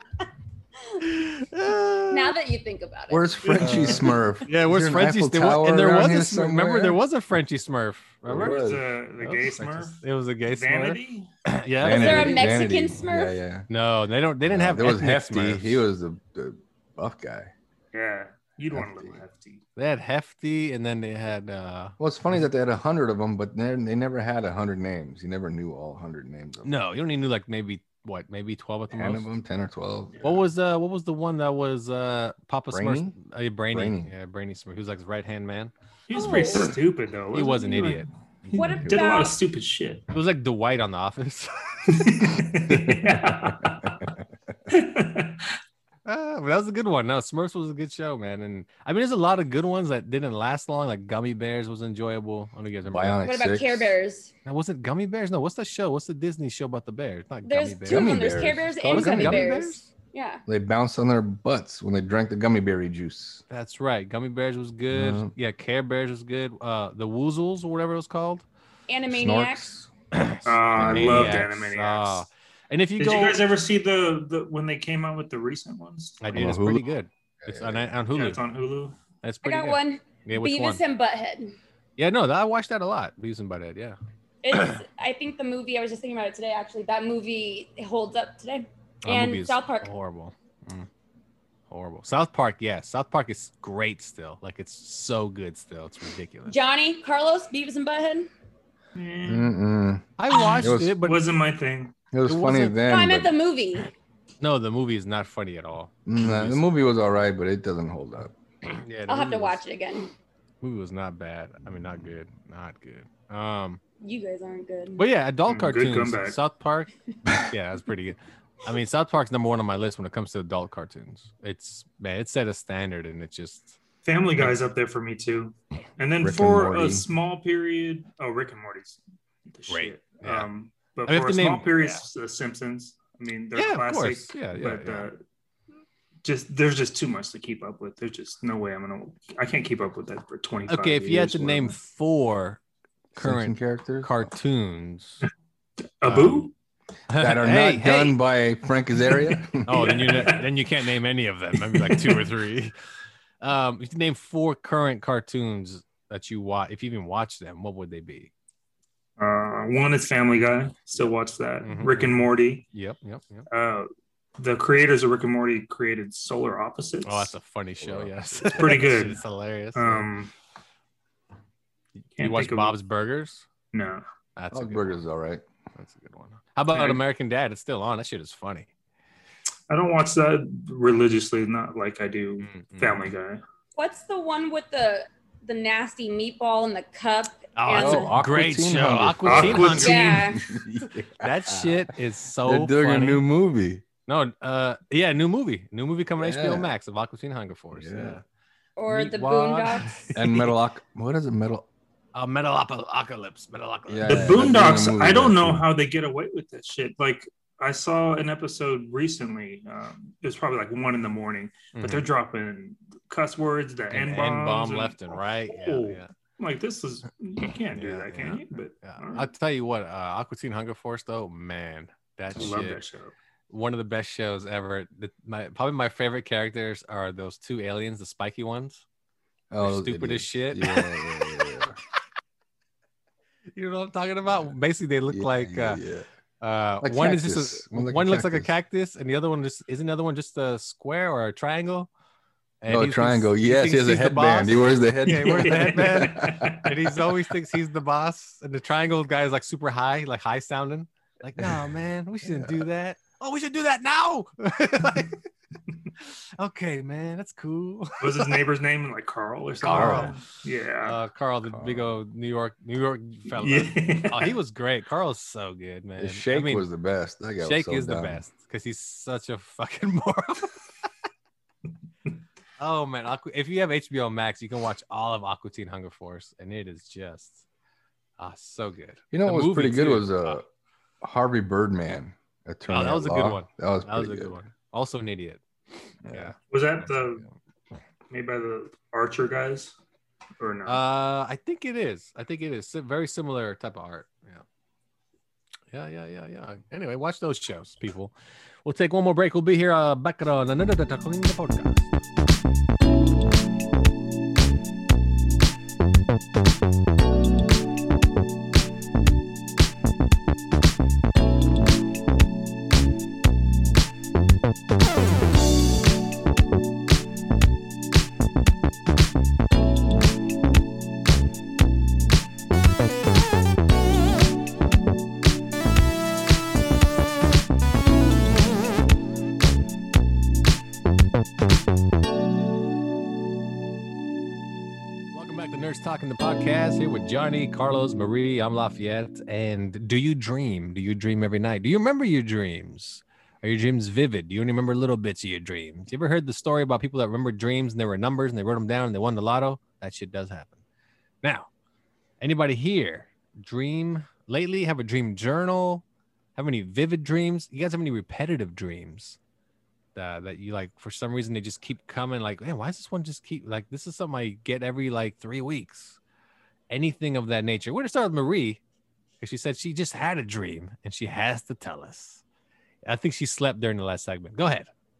Now that you think about it, Where's Frenchie Uh, Smurf? Yeah, where's Is there an Frenchie? Eiffel There was, Tower and there around was a here Smurf. remember somewhere? there was a Frenchie Smurf. Remember was. the, the That gay was a Frenchie- Smurf? It was a gay Smurf. Vanity? yeah. Was there a Vanity, Mexican Vanity. Smurf? Yeah, yeah. No, they don't. They didn't Uh, have. There was ethnic Hefty. Smurfs. He was the, the buff guy. Yeah, you'd want a Hefty. little hefty. They had hefty, and then they had. uh Well, it's funny that they had a hundred of them, but then they never had a hundred names. You never knew all hundred names. Of them. No, you only knew like maybe what, maybe twelve at the ten most. of them, ten or twelve. What was uh what was the one that was uh Papa Smurf? Brainy? Uh, Brainy. Brainy. Yeah, Brainy Smurf. He was like his right hand man. He was pretty Oh. stupid though. He was an wasn't idiot. what He did a lot of about stupid shit. It was like Dwight on The Office. Ah, but that was a good one. No, Smurfs was a good show, man. And I mean, there's a lot of good ones that didn't last long. Like Gummy Bears was enjoyable. I don't know if you guys remember. that. Bionic what about Six. Care Bears? Now, was it Gummy Bears? No, what's the show? What's the Disney show about the bears? It's not There's Gummy two Bears. of Gummy them. There's bears. Care Bears Oh, and it's gummy Gummy bears? Bears. Yeah. They bounced on their butts when they drank the gummy berry juice. That's right. Gummy Bears was good. Mhm. Yeah, Care Bears was good. Uh, the Woozles or whatever it was called. Animaniacs. Uh, oh, I loved Animaniacs. Animaniacs. Ah. and if you Did go, you guys ever see the, the when they came out with the recent ones? I did. It's On Hulu? pretty good. It's on, on Yeah, Hulu. it's on Hulu. That's I pretty got good. one. Yeah, which Beavis one? and Butthead. Yeah, no, that, I watched that a lot. Beavis and Butthead. Yeah. It's I think the movie I was just thinking about it today. Actually, that movie holds up today. That And movie is South Park. Horrible. Mm. Horrible. South Park. Yeah, South Park is great still. Like it's so good still. It's ridiculous. Johnny, Carlos, Beavis and Butthead. Mm. Yeah, Mm-mm. I watched It it, was- but wasn't my thing. It was It funny wasn't- then. no, I meant but- the movie. no, the movie is not funny at all. Nah, the movie was all right, but it doesn't hold up. Yeah, the I'll have to movie was- watch it again. Movie was not bad. I mean, not good. Not good. Um, You guys aren't good. but yeah, adult Mm, good comeback. cartoons. South Park. Yeah, that's pretty good. I mean, South Park's number one on my list when it comes to adult cartoons. It's man, it set a standard, and it just Family Guy's up there for me too. And then Rick and for a Morty. small period, oh Rick and Morty's the shit. Great, yeah. Um, but I mean, for a if the small name- period, The Simpsons. I mean, they're Yeah, of classic. course. Yeah, yeah, but yeah. Uh, just there's just too much to keep up with. There's just no way I'm gonna. I can't keep up with that for 25. okay. If you had years, to whatever. name four Simpson current characters cartoons um, Abu, that are Hey, not hey. done by Frank Azaria. Oh, then you then you can't name any of them. Maybe like two or three. Um, you can name four current cartoons that you watch. If you even watch them, what would they be? uh, one is Family Guy. Still watch that. Mhm. Rick and Morty. Yep, yep, yep. Uh, the creators of Rick and Morty created Solar Opposites. Oh, that's a funny show. Wow. Yes, It's pretty good. it's hilarious. um, you can't watch think of- Bob's Burgers? No. That's a Dog good Burger's one. all right. That's a good one. How about Okay. American Dad? It's still on. That shit is funny. I don't watch that religiously, not like I do Mm, mm. Family Guy. What's the one with the the nasty meatball in the cup? Oh, and- that's a Oh, Aqua great Teen show. Hunger. Ah. Aqua Teen Aqua Hunger. Teen. yeah. That shit is so They're doing funny. a new movie. no, uh, yeah, new movie, new movie coming to Yeah. HBO Max of Aqua Teen Hunger Force. Yeah. Yeah, Or the Meatwad. Boondocks. And Metal Oc- What is it? Metal. Uh, metal apocalypse. Metal apocalypse. Yeah, The yeah, they're doing a Boondocks, movie I about don't know you. how they get away with that shit. Like, I saw an episode recently. Um, it was probably like one in the morning, but they're dropping cuss words, the Mm-hmm. Mm-hmm. and N N bomb bomb left and right. Yeah, Oh. yeah. Like, this is, you can't do Yeah, that, can yeah, you? But yeah. all right. I'll tell you what, uh, Aqua Teen Hunger Force though, man, that I shit, love that show. one of the best shows ever. The, my probably my favorite characters are those two aliens, the spiky ones. Oh, stupid as idiots. shit. Yeah, yeah, yeah, yeah. You know what I'm talking about? Basically, they look Yeah, like yeah, uh, yeah. uh, Like one is cactus. just a, One one, like a looks like a cactus. cactus, and the other one just isn't the other one just a square or a triangle. And Oh, he a thinks- triangle. Yes, he thinks has a he's the headband. boss. He wears the headband. Yeah, he wears the headband. and he's always thinks he's the boss. And the triangle guy is like super high, like high sounding. Like, no, man, we shouldn't do that. Oh, we should do that now. Like, okay, man, that's cool. What was his neighbor's name like Carl or something? Carl. Yeah. Uh, Carl, the big Carl. old New York, New York fella. yeah. Oh, he was great. Carl's so good, man. The shake I mean, was the best. That guy was Shake so is the dumb. best because he's such a fucking moron. oh man, Aqua- if you have HBO Max, you can watch all of Aqua Teen Hunger Force, and it is just ah so good. You know The what was movie, pretty good too. Oh, was uh, Harvey Birdman. Attorney that was at a good Law. one. That was that was a pretty good, one. Also an idiot. Yeah. Was that That's a the good one. made by the Archer guys or no? Uh, I think it is. I think it is Si- very similar type of art. Yeah. Yeah, yeah, yeah, yeah. Anyway, watch those shows, people. We'll take one more break. We'll be here uh, back on another Talking the podcast. Welcome back to Nurse Talking the podcast. Here with Johnny, Carlos, Marie. I'm Lafayette. And do you dream? Do you dream every night? Do you remember your dreams? Are your dreams vivid? Do you only remember little bits of your dreams? You ever heard the story about people that remember dreams and there were numbers and they wrote them down and they won the lotto? That shit does happen. Now, anybody here dream lately? Have a dream journal? Have any vivid dreams? You guys have any repetitive dreams? uh, that you like for some reason they just keep coming like man why does this one just keep like this is something i get every like three weeks anything of that nature we're gonna start with marie because she said she just had a dream and she has to tell us i think she slept during the last segment go ahead